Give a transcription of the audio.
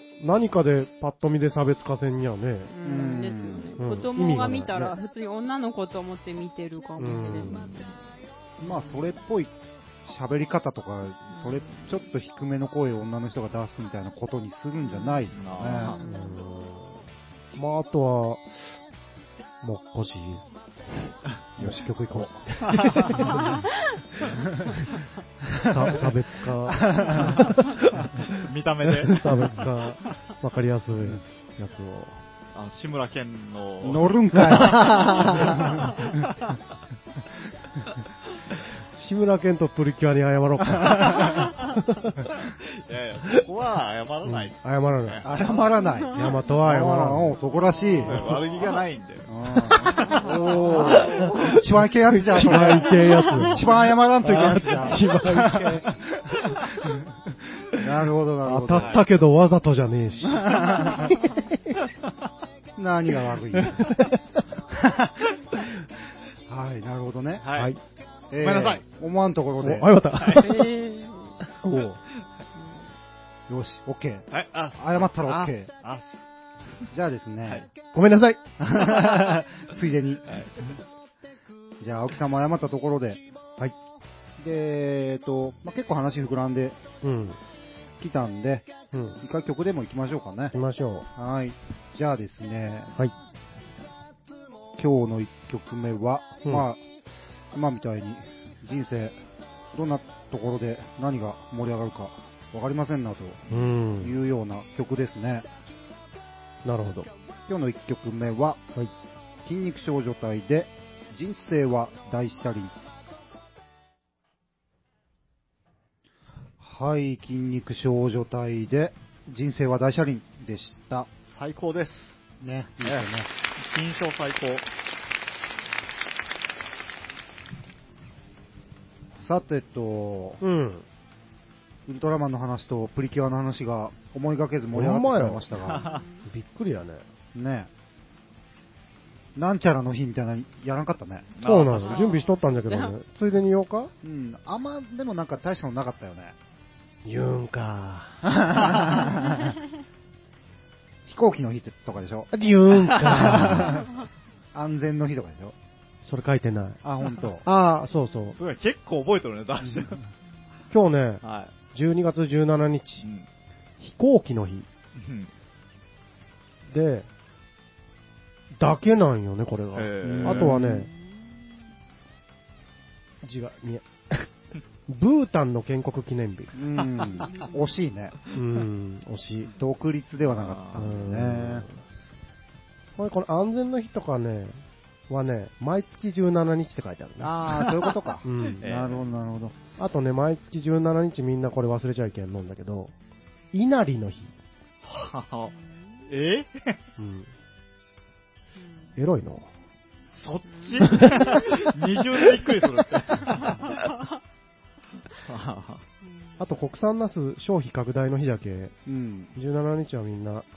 何かでパッと見で差別化せんにゃね。うんですよね、う子ん供が見たら普通に女の子と思って見てるかもしれない、まあ、それっぽい喋り方とか、それ、ちょっと低めの声を女の人が出すみたいなことにするんじゃないですかあね。うんまあ、あとは、もっこし。よし、曲行こう。さ差別化、見た目 で。差別化、わかりやすいやつを。あ志村けんの。乗るんか志村けんとプリキュアに謝ろうか。いやいや、ここは謝らない。謝らない。い謝らない。ヤマトは謝らあーないお。男らしい。悪気がないんで。うんおー一番いけやつじゃん、一それ番いけえやつ。一番謝らんといけないやつじゃん。一番いけなるほど、なる当ほたど。 ったけどわざとじゃねえし。何が悪いはい、なるほどね。ははいい。えーごめんなさい。思わんところおで。あ、よかった。えおよし、OK。はい、あ、謝ったらあ OK。あ、じゃあですね、ごめんなさい。 ついでに。じゃあ、青木さんも謝ったところで。はい。で、えっと、まあ、結構話膨らんでうん。きたんで、うん。一回曲でも行きましょうかね行き。ましょはい。じゃあですね、う。はい。今日の1曲目は、うんまあ、今みたいに人生、どんなところで何が盛り上がるか分かりませんなとうん。いうような曲ですね。なるほど。今日の1曲目は、はい。筋肉少女隊で、人生は大車輪。はい、筋肉少女隊で、人生は大車輪でした。最高です。ね、いいですよね。金賞最高。さてと、うん。ウルトラマンの話とプリキュアの話が思いがけず盛り上がってしまいました が、びっくりやね。ねえなんちゃらの日みたいなのやらんかったね。そうなの。あ準備しとったんだけどね。ついでに言おうかうん、あんまでもなんか大したのなかったよね。言うんか。飛行機の日とかでしょ言うんか。安全の日とかでしょ それ書いてない。あ、ほんと。ああ、そうそう。すごい、結構覚えてるね、出して。今日ね、は12月17日、い。うん飛行機の日うんで、だけなんよね、これが。えーあとはね、字が見え ブータンの建国記念日。うん、惜しいね。うん、惜しい。独立ではなかったんですね。これ、この安全の日とかね、はね、毎月17日って書いてあるね。ああ、そういうことか う。んえ。なるほど、なるほど。あとね、毎月17日みんなこれ忘れちゃいけんのんだけど、稲荷の日。はは えうん。エロいのそっち 二重でびっくりする って。あと、国産ナス消費拡大の日だけ、うん、 17日はみんな、